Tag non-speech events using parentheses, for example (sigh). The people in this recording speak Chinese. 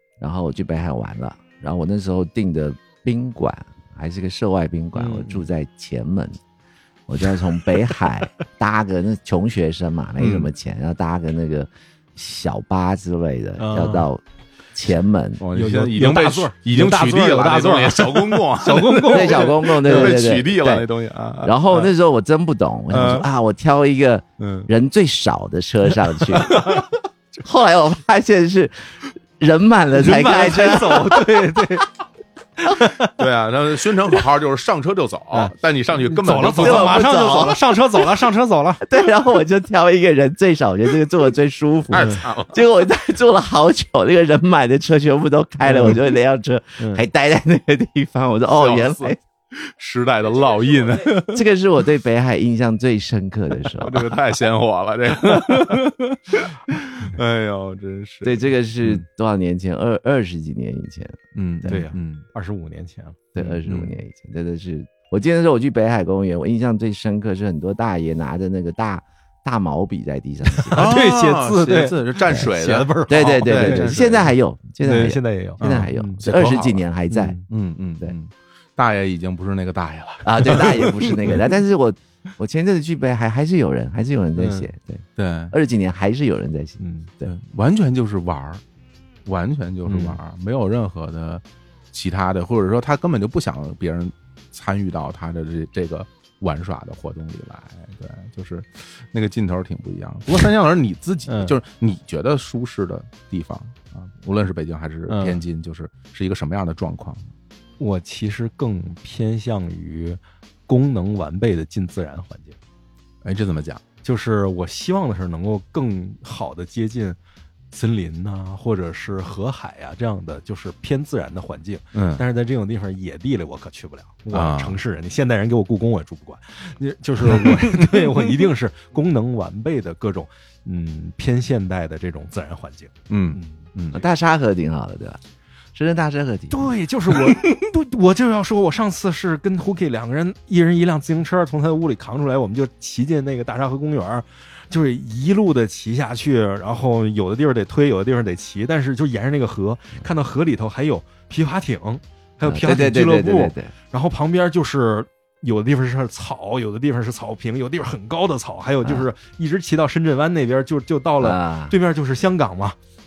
然后我去北海玩了，然后我那时候订的宾馆还是个涉外宾馆，嗯我住在前门，我就要从北海搭个那穷学生嘛，没什么钱，要搭个那个小巴之类的，嗯要到前门。哦，有你现在有已有经被大座儿已有经大取座儿缔有了，大那座儿东 (laughs) 西小公共，小公 (laughs) 共对小公共，对对被对对，取缔了那对东西啊。然后啊那时候我真不懂，我想说嗯啊，我挑一个嗯，人最少的车上 (laughs) 去。后来我发现是人满了才人满开了才车，走，对对，对啊，然后宣传口号就是上车就走啊，但你上去根本走了就不走根了，马本上就不走走了，上车 (laughs) 走了，上车走了，对，然后我就挑一个人最少，我觉得这个坐的最舒 (laughs) 服。太惨了。结果我在坐了好久，那个人满的车全部都开了，我就那辆车嗯还待在那个地方。我说哦，笑原死来时代的烙 (laughs) 印，。这个是我对北海印象最深刻的时候 (laughs) 这个太鲜活了，这个， (laughs) 哎呦，真是。对，这个是多少年前？二二十几年以前，嗯，对呀嗯，二十五年前了，对，嗯二十五嗯年以前，真的是。我记得那时候我去北海公园，我印象最深刻是很多大爷拿着那个大大毛笔在地上写。 (laughs) 对写字对啊写字是蘸水写的倍儿好，对对对对对对对，对现在还有，现在还对，有，现现在也有，在还有嗯，这多二好十几年还在。嗯嗯嗯，对嗯，大爷已经不是那个大爷了。啊，对，大爷不 (laughs) 是那个，但但是我我前阵子去北海，还是有人，还是有人在写，对，呃对，二十几年还是有人在写，嗯，对对，完全就是玩儿，完全就是玩儿，没有任何的其他的，或者说他根本就不想别人参与到他的这这个玩耍的活动里来。对，就是那个劲头儿挺不一样的。不过三江老师你自己、嗯就是你觉得舒适的地方啊，无论是北京还是嗯天津，就是是一个什么样的状况？我其实更偏向于功能完备的近自然环境，哎，这怎么讲？就是我希望的是能够更好的接近森林呐、或者是河海啊这样的，就是偏自然的环境。嗯但是在这种地方野地里我可去不了，啊我城市人，你现代人给我故宫我也住不惯，你 (laughs) 就是我对我一定是功能完备的各种嗯偏现代的这种自然环境，嗯嗯。嗯啊大沙河挺好的，对吧？深圳大沙河挺好的，对，就是我，对，我就要说，我上次是跟胡 K 两个人，一人一辆自行车，从他的屋里扛出来，我们就骑进那个大沙河公园儿，就是一路的骑下去，然后有的地方得推，有的地方得骑，但是就沿着那个河，看到河里头还有皮划艇，还有皮划啊对艇俱对乐对对对部对，对，然后旁边就是。有的地方是草，有的地方是草坪，有的地方很高的草，还有啊就是一直骑到深圳湾那边，就就到好了了，对面就是香港嘛，